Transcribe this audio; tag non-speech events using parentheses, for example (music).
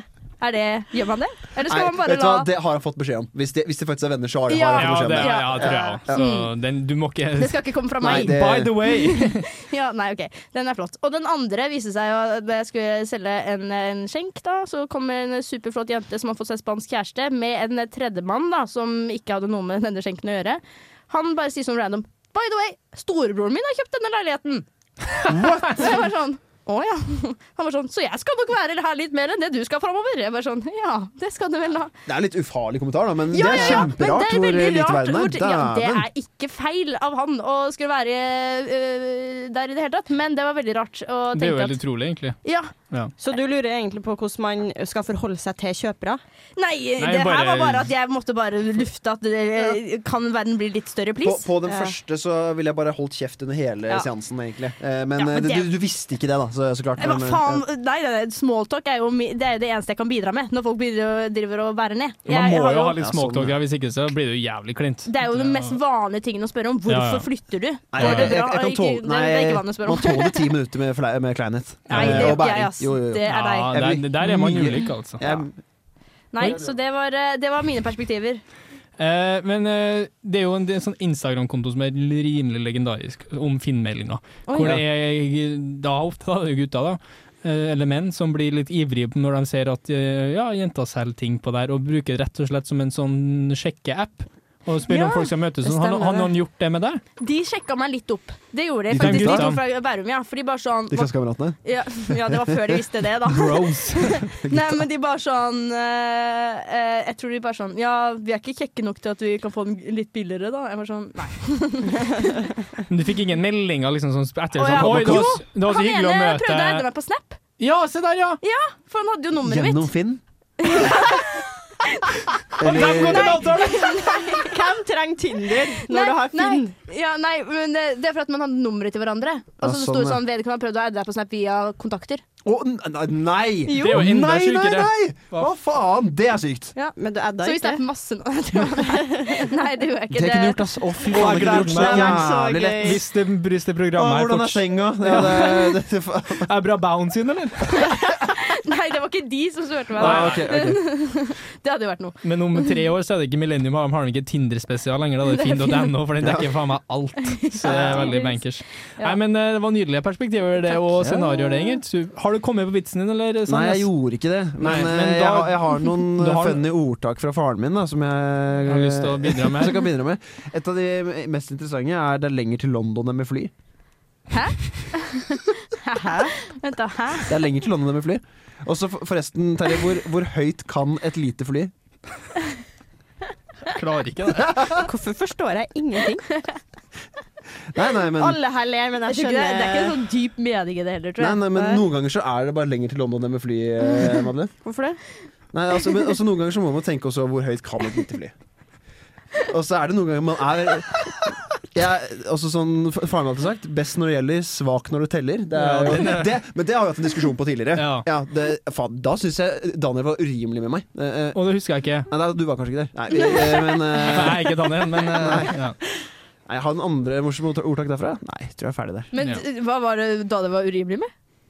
Er det, gjør man det? Eller skal Nei, man bare vet du la hva, det har han fått beskjed om. Hvis de, hvis de faktisk er venner, så har har Ja. han Ja, fått beskjed om det det. ja, tror jeg også. Så den, du må ikke Det skal ikke komme fra Nei, meg. det- By the way! Ja, nei, ok. Den er flott. Og den andre viste seg jo at da jeg skulle selge en, en skjenk, da, så kom en superflott jente som har fått seg spansk kjæreste, med en tredjemann da, som ikke hadde noe med denne skjenken å gjøre. Han bare sier sånn random By the way, storebroren min har kjøpt denne leiligheten! (laughs) What? Jeg var sånn å ja. Han var sånn, så jeg skal nok være her litt mer enn det du skal framover. Jeg var sånn, ja, det skal du vel da. Det er en litt ufarlig kommentar, da, men Ja, ja, det er ja, kjemperart men hvor det er veldig lite rart verden er. hvor- Ja, det Dæven. er ikke feil av han å skulle være øh, der i det hele tatt, men det var veldig rart. å Det er jo tenke helt at, utrolig, egentlig. ja, Så du lurer egentlig på hvordan man skal forholde seg til (laughs) kjøpere? Nei, Nei, det bare- her var bare at jeg måtte bare lufte at det, kan verden bli litt større, På, please? på den Ja. første så ville jeg bare holdt kjeft under hele Ja. seansen, egentlig. Eh, Men, Ja, men eh, det, det- du, du visste ikke det, da, så, så klart. Hva men, eh, faen? Nei, nei, nei. Smalltalk er jo mi- det, er jo det eneste jeg kan bidra med når folk begynner å- driver og bærer ned. Man Jeg må har jo ha litt Ja, småtalk, sånn, ja. ja, hvis ikke så blir det jo jævlig klint. det er jo den mest vanlige tingen å spørre om. Hvorfor Ja, ja. flytter du? Nei, Går jeg, det jeg, bra? jeg kan Ikke- tåle det er ikke Nei, vanlig å spørre om. man tåler ti minutter med, fle- med kleinhet. Nei, Eh, det og gjør ikke bæring. jeg, ass. Jo, jo, jo. Det er Ja, deg. Jeg der, blir der er man mye- ulik, altså. Jeg, Nei, så det var, eh, det var mine perspektiver. Eh, men eh, det er jo en, det er en sånn Instagram-konto som er rimelig legendarisk, om Finn-meldinga. Hvor det er da ofte da, det er gutta, da, eh, eller menn, som blir litt ivrige når de ser at eh, ja, jenta selger ting på der, og bruker det rett og slett som en sånn sjekkeapp. Og spør Ja, om folk skal møtes. Sånn, har, stemmer har det. noen gjort det med deg? De sjekka meg litt opp. Det gjorde de De fem faktisk, de gutta? to fra Bærum, ja. For de bare sånn de klassekameratene? ja, ja, det var før de visste det, da. Bros. (laughs) Nei, men de bare sånn eh, eh, Jeg tror de bare sånn Ja, vi er ikke kjekke nok til at vi kan få den litt billigere, da. Jeg var sånn Nei. (laughs) Men du fikk ingen meldinger liksom, sånn, etter? Å, Sånn, ja. Oi, det var, Jo, det var så han hyggelig å ene prøvde å hente møte meg på Snap, Ja, se der, ja! for han hadde jo nummeret Gjennom mitt. Finn? Dem går til en avtale! Hvem trenger Tinder når du har nei, Finn? ja, nei, men det, det er for at man hadde nummeret til hverandre. Og Ja, så sånn, sto det ja. sånn Vedkommende har prøvd å adde deg på Snap via kontakter. Å, n- nei! Jo. Det er jo enda nei, nei, sykere. nei! Hva faen? Det er sykt. Ja, men du adda Så vi ikke. snappet masse nå. (laughs) Jeg tror det- Nei, det gjorde jeg ikke. Det kunne gjort, ass. Å, fy faen, det jeg kunne gleder gjort så meg. Det er så jævlig lett. gøy. Hvis det, hvis det Å, programmet her hvordan er fortsetter senga? Det, det, det, det, Er bra bounce in, eller? Nei, det var ikke de som spurte meg. Ah, ok, ok. Det hadde jo vært noe. Men om tre år så er det ikke Millennium Arm, har den ikke Tinder-spesial lenger. Da det er finn.no, for den dekker faen meg alt. (laughs) Så det er veldig bankers. Ja. Nei, men eh, det var nydelige perspektiver det, og Ja. scenarioer, det, Ingrid. Så Har du kommet på vitsen din, eller? Nei, Sandnes? jeg gjorde ikke det. Men, Nei, men eh, da- jeg, har- jeg har (laughs) noen Du har- eh, funny ordtak fra faren min da, som jeg Jeg har lyst til å bidra med. (laughs) som jeg kan bidra med. Et av de mest interessante er det er lenger til London enn med fly. Vent da, hæ? Det er lenger til London enn med fly. Og så for- forresten, Terje, hvor, hvor høyt kan et lite fly? klarer ikke det. Hvorfor forstår jeg ingenting? Nei, nei, men, Alle her ler, men Jeg jeg tror ikke det, skjønner det er ikke en sånn dyp mening i det heller, tror nei, jeg. nei, men noen ganger så er det bare lenger til London enn med fly, eh, Madeleine. Hvorfor det? Nei, altså, men også noen ganger så må man tenke også hvor høyt kan et lite fly. Og så er det noen ganger man er jeg, også sånn, f- Faren min har alltid sagt 'best når det gjelder, svak når du teller'. Det er, Ja, jo- den er- det, men det har vi hatt en diskusjon på tidligere. Ja. det, faen, da syns jeg Daniel var urimelig med meg. Eh, eh, Og det husker jeg ikke. nei, da- du var kanskje ikke der. Nei, vi- eh, men For eh, Jeg er ikke Daniel, men eh, ja. nei, Har du andre morsomme ordtak- ordtak derfra? Nei, tror jeg er ferdig der. Men Ja. t- hva var det da det var urimelig med?